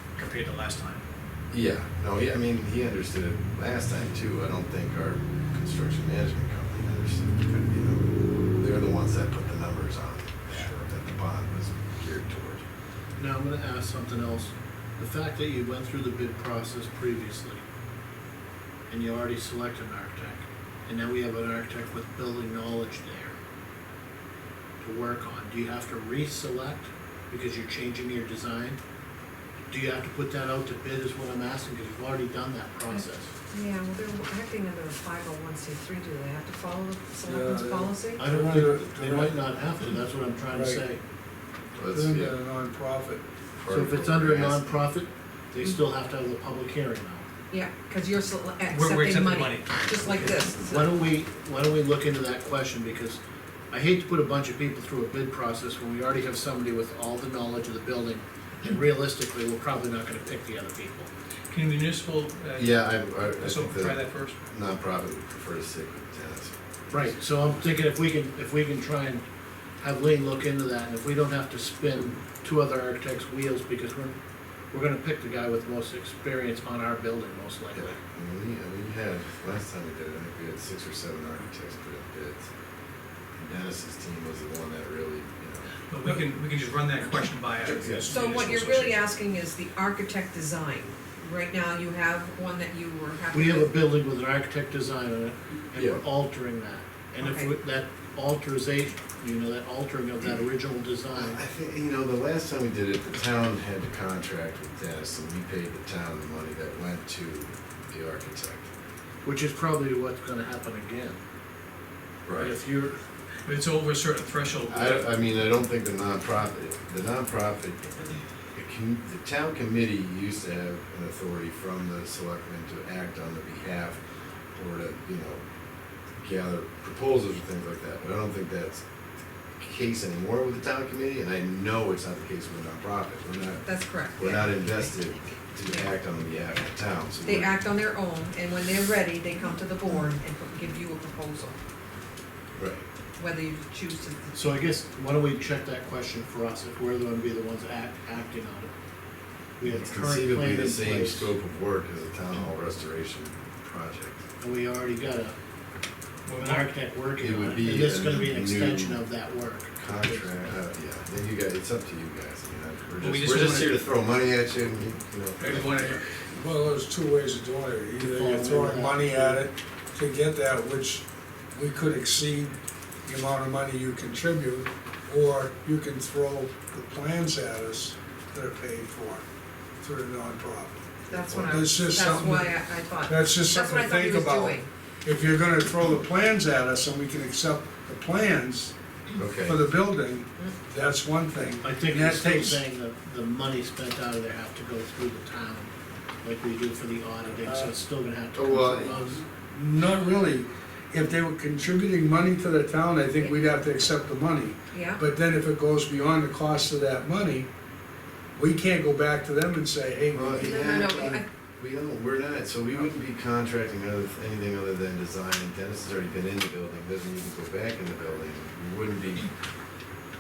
compared to last time. Yeah, no, he, I mean, he understood it last time too. I don't think our construction management company understood. But, you know, they're the ones that put the numbers on that, Sure. that the bond was geared toward. Now, I'm gonna ask something else. The fact that you went through the bid process previously, and you already selected an architect, and now we have an architect with building knowledge there to work on, do you have to re-select because you're changing your design? Do you have to put that out to bid is what I'm asking, because you've already done that process. Yeah, well, they're acting under a five oh one C three, do they have to follow the selectmen's Yeah, they- policy? Uh, I don't know, they might not have to, that's what I'm trying to Right. say. Well, it's- Then yeah, they're a nonprofit. part So if of it's what under a we're asking. nonprofit, they still have to have the public hearing now. Yeah, cause you're sele- We're, we're accepting accepting money, money. just like this. Why don't we, why don't we look into that question, because I hate to put a bunch of people through a bid process when we already have somebody with all the knowledge of the building, and realistically, we're probably not gonna pick the other people. Can municipal, uh, Yeah, I, I, I So think try the that first. nonprofit would prefer to stick with tenants. Right, so I'm thinking if we can, if we can try and have Lean look into that, and if we don't have to spin two other architects' wheels, because we're, we're gonna pick the guy with most experience on our building, most Yeah, likely. and we, and we had, last time we did it, I think we had six or seven architects put in bids. And Dennis's team was the one that really, you know, But we can, we can just run that question by. our Yeah. So what municipal you're really association. asking is the architect design. Right now, you have one that you were happy with. We have a building with an architect design on it, and we're Yeah. altering that. And if Okay. we- that alterization, you know, that altering of that original design, I think, you know, the last time we did it, the town had the contract with Dennis, and we paid the town the money that went to the architect. which is probably what's gonna happen again. If you're, But It's over a certain threshold. I, I mean, I don't think the nonprofit, the nonprofit, the com- the town committee used to have an authority from the selectmen to act on the behalf or to, you know, gather proposals or things like that, but I don't think that's the case anymore with the town committee, and I know it's not the case with nonprofit, we're not, That's correct. we're yeah. not invested to act on the behalf of the town, so. They we're- act on their own, and when they're ready, they come to the board and give you a proposal, Right, whether you choose to. so I guess, why don't we check that question for us, if we're gonna be the ones act, acting on it? We have it's the current conceivably plan in the same place, scope of work as a town hall restoration project. and we already got a, Well, an our- architect working It on would it, and be this is a gonna be an new extension of that work. Contract, uh, yeah, then you guys, it's up to you guys, I mean, Well, we I- we're just just, we're just wanna- here to throw money at you, and, you know. I just wanna- Well, there's two ways of doing it. Either you're throwing money at it to get that, which we could exceed the amount of money you contribute, or you can throw the plans at us that are paid for through the nonprofit. That's what I, That's just that's something- why I, I thought, That's just that's what something I to thought he think was about. doing. If you're gonna throw the plans at us and we can accept the plans for Okay, the building, Mm-hmm. that's one thing. I think And that he's still takes- saying that the money spent out of there have to go through the town, like we do for the auditing, so it's still gonna have to Uh, come well, from us. Not really. If they were contributing money to the town, I think we'd have to accept the money. Yeah, But then if it goes beyond the cost of that money, we can't go back to them and say, hey, we Well, need no, no, no, that we- I- money." we don't, we're not, so we wouldn't be contracting other, anything other than design, and Dennis has already been in the building, doesn't even go back in the building, we wouldn't be,